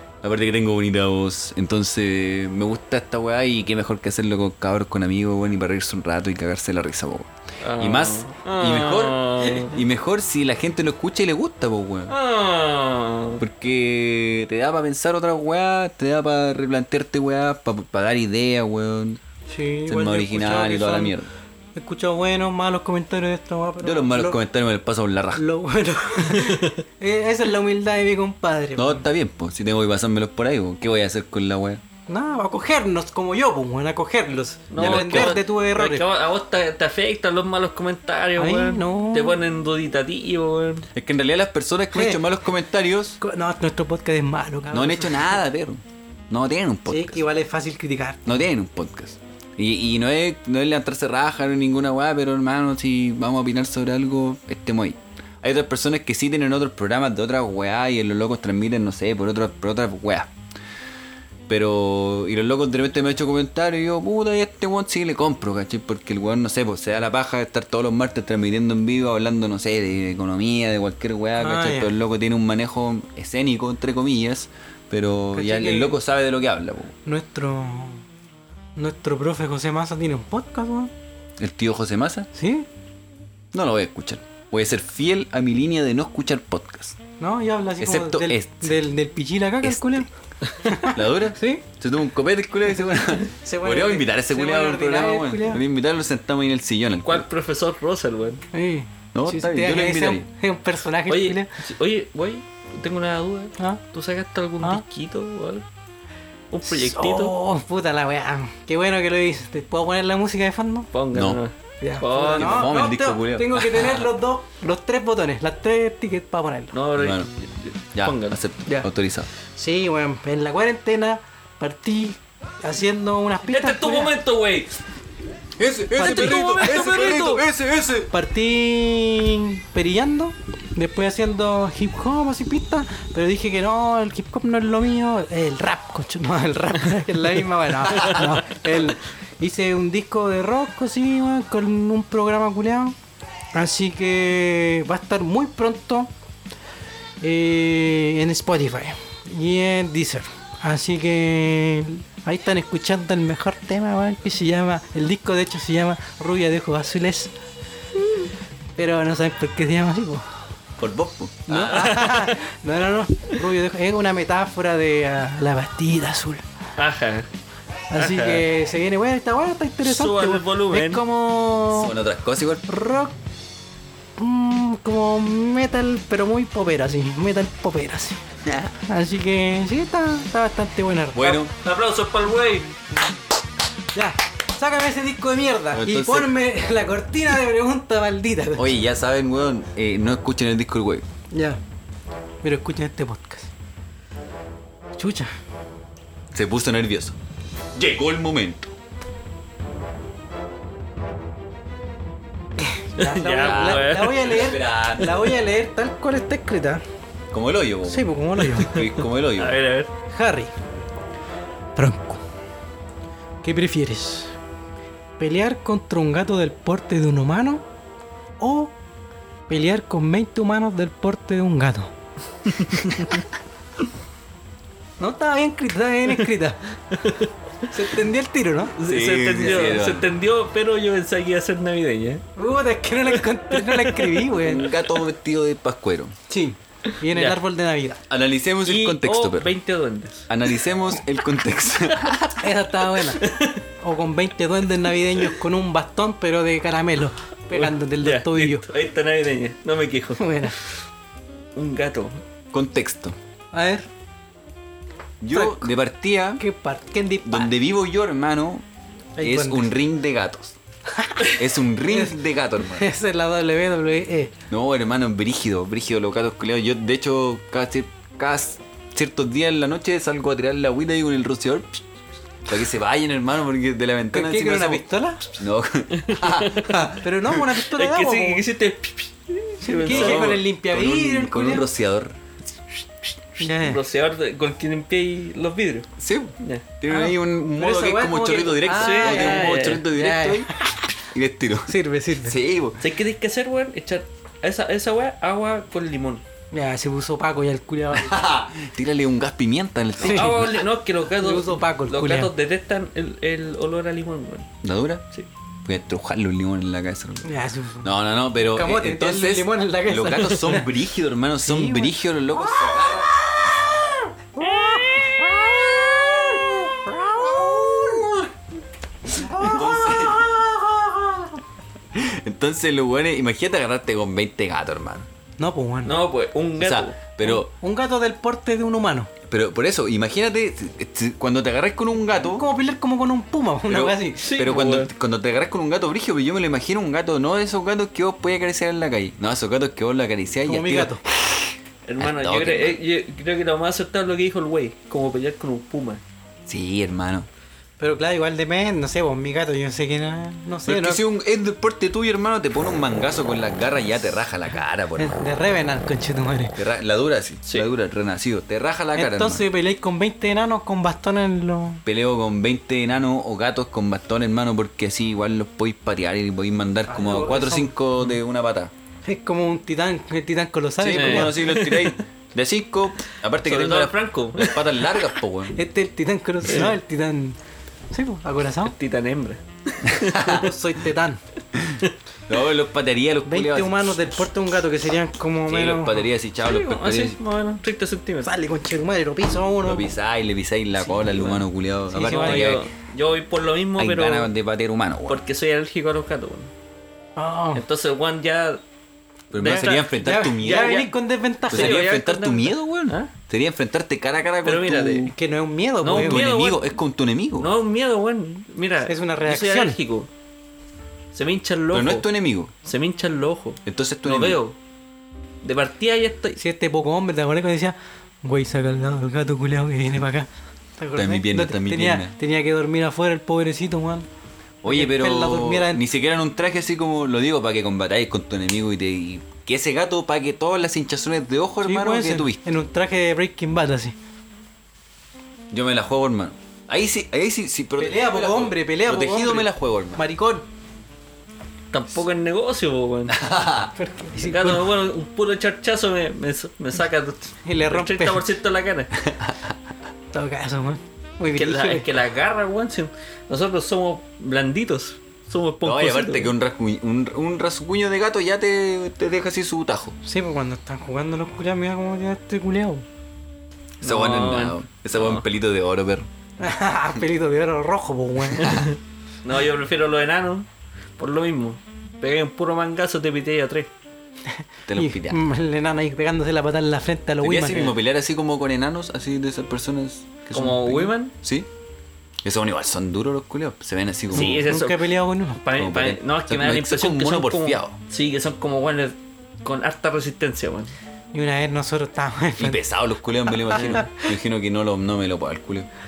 Aparte que tengo bonita voz, entonces me gusta esta weá y qué mejor que hacerlo con cabros, con amigos, weón, y para reírse un rato y cagarse la risa, po, weón. Y más, y mejor, y mejor si la gente lo escucha y le gusta, po, weón. Ah. Porque te da para pensar otras weá, te da para replantearte weá, para dar ideas, weón. Sí, Ser igual más yo he escuchado original que y toda la son- mierda. He escuchado buenos, malos comentarios de esta weá, pero. Yo los malos lo- comentarios me los paso por la raja. Lo bueno. Eh, Esa es la humildad de mi compadre. No, está bien, pues. Si tengo que pasármelos por ahí, po, ¿qué voy a hacer con la weá? Nada, a cogernos como yo, pues, weón, a cogerlos. No, y es que aprender vos- de tus pero es errores. que a vos te, te afectan los malos comentarios, Ay, weón. no. Te ponen duditativo, weón. Es que en realidad las personas que han Sí. hecho malos comentarios Co- No, nuestro podcast es malo, cabrón. no han hecho nada, perro. No tienen un Sí, podcast. que igual es fácil criticar. No tienen un podcast. Y, y no es, no es levantarse raja, no es ninguna weá, pero hermano, si vamos a opinar sobre algo, estemos ahí. Hay otras personas que sí tienen otros programas de otras weá y los locos transmiten, no sé, por otras, por otras weá. Pero, y los locos de repente me han hecho comentarios y yo, puta, y a este weón sí le compro, ¿cachai? Porque el weón, no sé, pues se da la paja de estar todos los martes transmitiendo en vivo, hablando, no sé, de economía, de cualquier weá, Ah, ¿cachai? ya. Pero el loco tiene un manejo escénico, entre comillas, pero ¿Cachai ya el, el que- loco sabe de lo que habla, po. Nuestro. Nuestro profe José Massa tiene un podcast, weón. El tío José Massa. ¿Sí? No lo voy a escuchar. Voy a ser fiel a mi línea de no escuchar podcast. No, y habla así Excepto como del, este. del, del pichil acá, Este. calculé. ¿La dura? Sí. Se tuvo un copete el culiao y se Se vuelve- Podríamos invitar a ese se culiado vuelve al programa, ordinario el weón. culiao. Podríamos invitarlo, sentamos ahí en el sillón. el ¿Cuál profesor Russell, weón? Sí. No, está bien, yo lo es un, invitaría. es un personaje, Oye, culé. si- oye, güey, tengo una duda. ¿Ah? ¿Tú sacaste algún ¿Ah? disquito o algo? ¿Un proyectito? Oh, puta la weá. Qué bueno que lo dices. ¿Te puedo poner la música de fondo? Póngalo. No. Ya. Póngalo. no. fome el disco, tengo- culiao. tengo que tener los dos, los tres botones, las tres tickets para ponerlo. No, pero- Bueno, Ya, póngalo. acepto. Ya. Autorizado. Sí, weón. En la cuarentena partí haciendo unas pistas. Este es tu culiao. momento, güey. Ese, Este es tu perrito, momento, ese perrito, perrito. ese, ese. Partí perillando, después haciendo hip hop, así pistas, pero dije que no, el hip hop no es lo mío, el rap, concho, no, el rap es la misma, bueno, no, el- hice un disco de rock, así, weón, con un programa culeado, así que va a estar muy pronto eh, en Spotify y en Deezer, así que ahí están escuchando el mejor tema, weón, que se llama, el disco de hecho se llama Rubia de Ojos Azules. Pero no saben por qué se llama así, po. Ah, Por vos, po. ¿no? no, no, no. Rubio de- es una metáfora de ah, la bastida azul. Ajá. Así Ajá. que se viene, bueno, está bueno, está interesante. Suban el bueno. volumen. Es como Son otras cosas igual. rock, mm, como metal, pero muy popera, así. Metal popera, así. Así que sí, está, está bastante buena. Bueno, Aplausos para el güey. Ya, sácame ese disco de mierda Bueno, y entonces- ponme la cortina de pregunta maldita. oye, ya saben, weón, eh, no escuchen el disco del wey. Ya, pero escuchen este podcast. Chucha. Se puso nervioso. Llegó el momento. La, la- Ya, la- pues. la voy a leer. Espera, La voy a leer tal cual está escrita. Como el hoyo, po. Sí, pues como lo yo. Como el hoyo. A ver, a ver. Harry. Franco. ¿Qué prefieres? ¿Pelear contra un gato del porte de un humano? ¿O pelear con 20 humanos del porte de un gato? no estaba bien escrita, estaba bien escrita. Se entendía el tiro, ¿no? Sí, se entendió, sí, sí, se bueno. entendió, pero yo pensé que iba a ser navideña. Puta, es que no la, encontré, no la escribí, Un güey. gato vestido de pascuero. Sí. Y en el Ya. árbol de Navidad. Analicemos Y oh, el contexto, o perro. 20 duendes. Analicemos el contexto. Esa estaba buena. O con 20 duendes navideños con un bastón, pero de caramelo, pegándote el Ya, dos tobillos. listo. Ahí está navideña. No me quejo. Bueno, Un gato. contexto. a ver, Yo Franco. de partida, ¿qué parte? ¿Quién dispara? donde vivo yo, hermano, Hay es duendes. un ring de gatos. es un ring de gatos, hermano. Esa es la eh. WWE. No, hermano, brígido, brígido los gatos culiados. Yo, de hecho, cada, cier- cada ciertos días en la noche salgo a tirar la agüita y con el rociador. psh, psh, Para que se vayan, hermano, porque de la ¿Qué, ventana qué, encima con una hacemos- pistola? No, Ah, Pero no, una pistola de Es que agua. sí, po. que hiciste Sí, ¿Qué dije con el con limpiavidrio? un, con un rociador. un rociador de- con quien limpiáis los vidrios. Sí, Ya. tienen Ah. ahí un Pero modo esa que es weá como como que- chorrito directo. Ah, sí, ya, tiene un ya, modo ya. chorrito directo. ahí. y les tiró. Sirve, sirve. Sí, po. ¿Sabes qué tienes que hacer, weón? Echar a esa, a esa weá agua con limón. Ya, se puso Paco y el culiado. Tírale un gas pimienta en el techo. Agua Ah, con li- no, que los gatos. Lo uso Paco, el los culiao. gatos detestan el, el olor a limón, weón. ¿La dura? Sí. Voy a trujarle un limón en la cabeza. Ya, se puso. No, no, no, pero. Camote, eh, entonces. el limón en la cabeza. Los gatos son brígidos, hermano. Son Sí, brígidos los locos. Entonces- Entonces, los buenos, imagínate agarrarte con 20 gatos, hermano. No, pues bueno. No, pues, un O gato. sea, pero, Un gato del porte de un humano. pero por eso, imagínate t- t- cuando te agarras con un gato. Como pelear como con un puma, una Pero, cosa así. Sí, pero cuando, weón. cuando te agarras con un gato brígido, pero yo me lo imagino un gato, no de esos gatos que vos podés acariciar en la calle. No, esos gatos que vos lo acariciás y Como mi activa- gato. hermano, al yo, toque, creo, eh, yo creo que lo más aceptable es lo que dijo el güey, como pelear con un puma. Sí, hermano. Pero claro, igual depende, no sé, vos, mi gato, yo sé que no, no sé, Pero es no. que si un, es deporte tuyo, hermano, te pone un mangazo con las garras y ya te raja la cara, por De, de Revenant, conchetumare. Te ra- La dura, sí, Sí. La dura, renacido. Te raja la cara, Entonces peleáis con 20 enanos con bastones en los. hermano. Peleo con 20 enanos o gatos con bastón, hermano, porque así igual los podéis patear y podéis mandar como Ah, no, 4 o son- 5 de una pata. Es como un titán, el titán colosal. Sí, el pues, culiao. bueno, sí, los tiráis de 5. Aparte que Sobre tengo todo las, el Franco. las patas largas, po, weón. Este es el titán colosal, no, el titán. Sí, pues, acorazado. Titan hembra. Yo soy titán. No, los patearía, los 20 culiados. humanos del porte de un gato que serían como Sí, menos. los patearías y chao, Sí, los bueno, patearías. así, más o menos, 30 centímetros. Sale, conchetumare, lo piso a uno. Lo pisáis, le pisáis la cola al humano culiado. Sí, Aparte sí, No, bueno, que yo, yo voy por lo mismo, hay pero ganas de patear humano, weón. porque soy alérgico a los gatos, weón. Oh. Ah. Entonces, Juan ya. Pero hermano, Ya, sería ya, enfrentar Ya, tu miedo. ya weón. venís con desventaja. Pues Sí, sería voy a enfrentar tu contar- miedo, weón. ¿Ah? Sería enfrentarte cara a cara con Pero tu, mírate. Que no es un miedo, No, pues, un tu weón. miedo, enemigo. weón. Es con tu enemigo. No, un miedo, weón. Mira. Es una Yo soy reacción. alérgico. Se me hinchan los pero ojos. no es tu enemigo. Se me hinchan los ojos. Entonces tu Lo enemigo. veo. De partida ya estoy. Si este poco hombre, ¿te acordás cuando decía, güey, saca al lado el gato culeado que viene para acá? ¿Te acordás? en mi pierna, está en mi tenía, pierna. Tenía que dormir afuera el pobrecito, weón. Oye, Que la durmiera pero en- ni siquiera en un traje así como lo digo para que combatáis con tu enemigo y, te, y que ese gato pague todas las hinchazones de ojo, Sí, hermano, puede que ser, tuviste. En un traje de Breaking Bad, así. Yo me la juego, hermano. Ahí sí, ahí sí, sí protegido Pelea, me poco la juego. hombre, pelea, poco Protegido hombre. me la juego, hermano. Maricón. Tampoco es negocio, po, weón. Ese gato, weón, un puro charchazo me, me, me saca Y le el rompe. 30% de la cara. En todo caso, weón. Muy Es que bien. la, es que la garra, weón. si- Nosotros somos blanditos. No, Somos y pompositos. aparte que un, rasguño, un, un rasguño de gato ya te, te deja así su tajo. Sí, pues cuando están jugando los culeados, mira cómo queda este culeado. Esa weón No. es nada. weón. Esa weón es un pelito de oro, perro. Pelito de oro rojo, pues, weón. No, yo prefiero los enanos. Por lo mismo. Pegué un puro mangazo, te pité a tres. Te lo Y, piteas. mm, El enano ahí pegándose la patada en la frente a los Sería Wiman. así como pelear así como con enanos, así de esas personas que son ¿Como pequeñas. Wiman? Sí. Esos son igual, son duros los culeos. Se ven así como. Sí, es eso. Nunca he peleado con uno. Pa' mí- Como pa' mí- para- no, es que son me da la como- son impresión como que son mono porfiado. como, Sí, que son como buenos con harta resistencia, weón. Y una vez nosotros estábamos Y pesados los culeos, me lo imagino. me imagino que no, lo, no me lo paga el culeo.